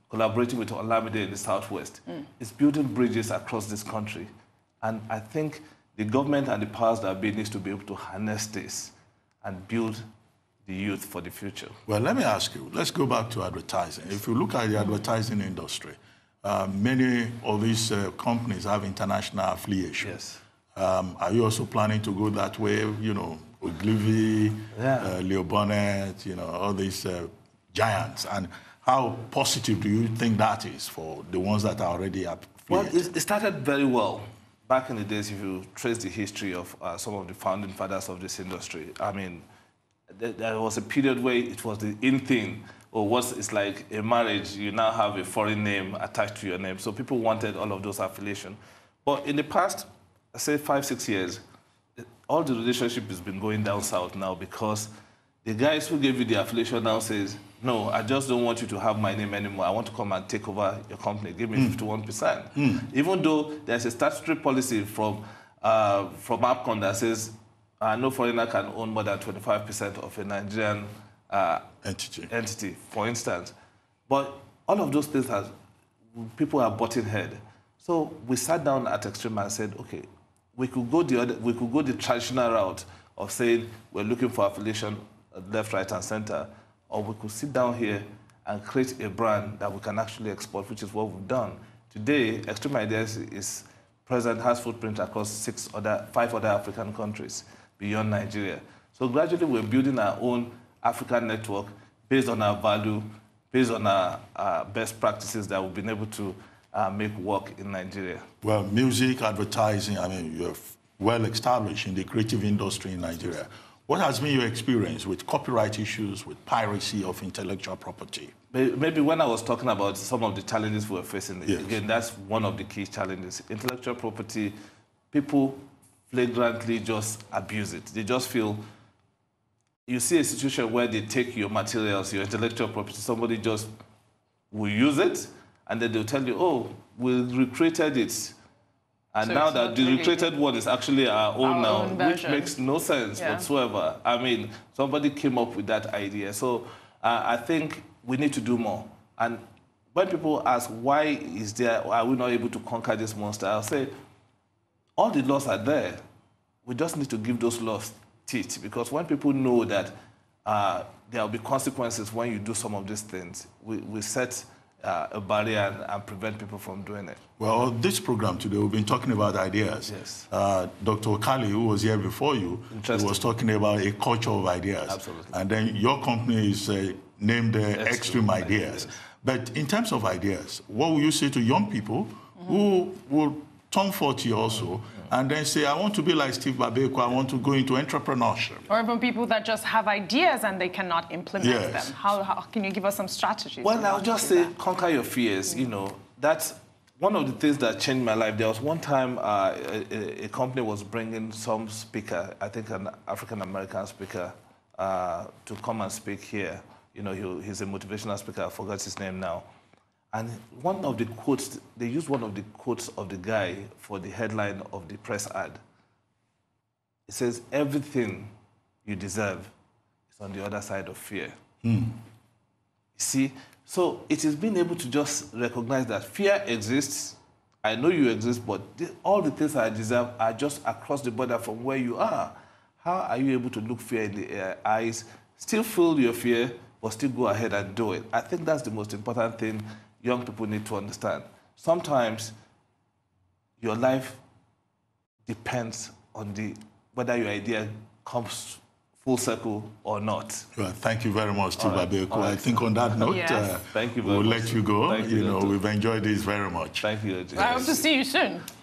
collaborating with Olamide in the southwest, mm. is building bridges across this country. And I think the government and the powers that be needs to be able to harness this and build the youth for the future. Well, let me ask you, let's go back to advertising. If you look at the advertising industry, uh, many of these uh, companies have international affiliation. Yes. Um, are you also planning to go that way? You know, Ogilvy, yeah. uh, Leo Burnett, you know, all these uh, giants. And how positive do you think that is for the ones that are already affiliated? Well, it started very well. Back in the days, if you trace the history of uh, some of the founding fathers of this industry, I mean, there was a period where it was the in thing, or was it's like a marriage, you now have a foreign name attached to your name. So people wanted all of those affiliation. But in the past, say five, six years, all the relationship has been going down south now because the guys who gave you the affiliation now says, no, I just don't want you to have my name anymore. I want to come and take over your company. Give me mm. 51%. Mm. Even though there's a statutory policy from, uh, from APCON that says uh, no foreigner can own more than 25% of a Nigerian uh, entity. entity, for instance. But all of those things, has, people are butting head. So we sat down at X3M and said, okay, we could go the other, we could go the traditional route of saying we're looking for affiliation left, right, and center, or we could sit down here and create a brand that we can actually export, which is what we've done. Today, X3M Ideas is present, has footprint across six other, five other African countries beyond Nigeria. So gradually, we're building our own African network based on our value, based on our, our best practices that we've been able to uh, make work in Nigeria? Well, music, advertising, I mean, you're well established in the creative industry in Nigeria. What has been your experience with copyright issues, with piracy of intellectual property? Maybe when I was talking about some of the challenges we're facing, yes. again, that's one of the key challenges. Intellectual property, people flagrantly just abuse it. They just feel you see a situation where they take your materials, your intellectual property, somebody just will use it, and then they'll tell you, oh, we recreated it. And so now that the recreated one is actually our own our now, own which makes no sense yeah. whatsoever. I mean, somebody came up with that idea. So uh, I think we need to do more. And when people ask, why is there, are we not able to conquer this monster? I'll say, all the laws are there. We just need to give those laws teeth. Because when people know that uh, there will be consequences when you do some of these things, we, we set uh, a barrier and, and, prevent people from doing it? Well, this program today, we've been talking about ideas. Yes. Uh, Dr. Kali, who was here before you, was talking about a culture of ideas. Absolutely. And then your company is uh, named uh, X3M, X3M Ideas. ideas. But in terms of ideas, what will you say to young people mm-hmm. who will turn 40 also mm-hmm and then say, I want to be like Steve Babaeko, I want to go into entrepreneurship. Or even people that just have ideas and they cannot implement yes. them. How, how, can you give us some strategies? Well, I'll just say that? conquer your fears. You know, that's one of the things that changed my life. There was one time uh, a, a, company was bringing some speaker, I think an African American speaker, uh, to come and speak here. You know, he, he's a motivational speaker. I forgot his name now. And one of the quotes, they used one of the quotes of the guy for the headline of the press ad. It says, Everything you deserve is on the other side of fear. Mm. See, so it is being able to just recognize that fear exists. I know you exist, but all the things I deserve are just across the border from where you are. How are you able to look fear in the uh, eyes, still feel your fear, but still go ahead and do it? I think that's the most important thing young people need to understand. Sometimes your life depends on the whether your idea comes full circle or not. Well, thank you very much, Steve right. Right. I think on that note, yes. uh, thank you we'll much. let you go. Thank you, you know, we've enjoyed this very much. Thank you. I hope to see you soon.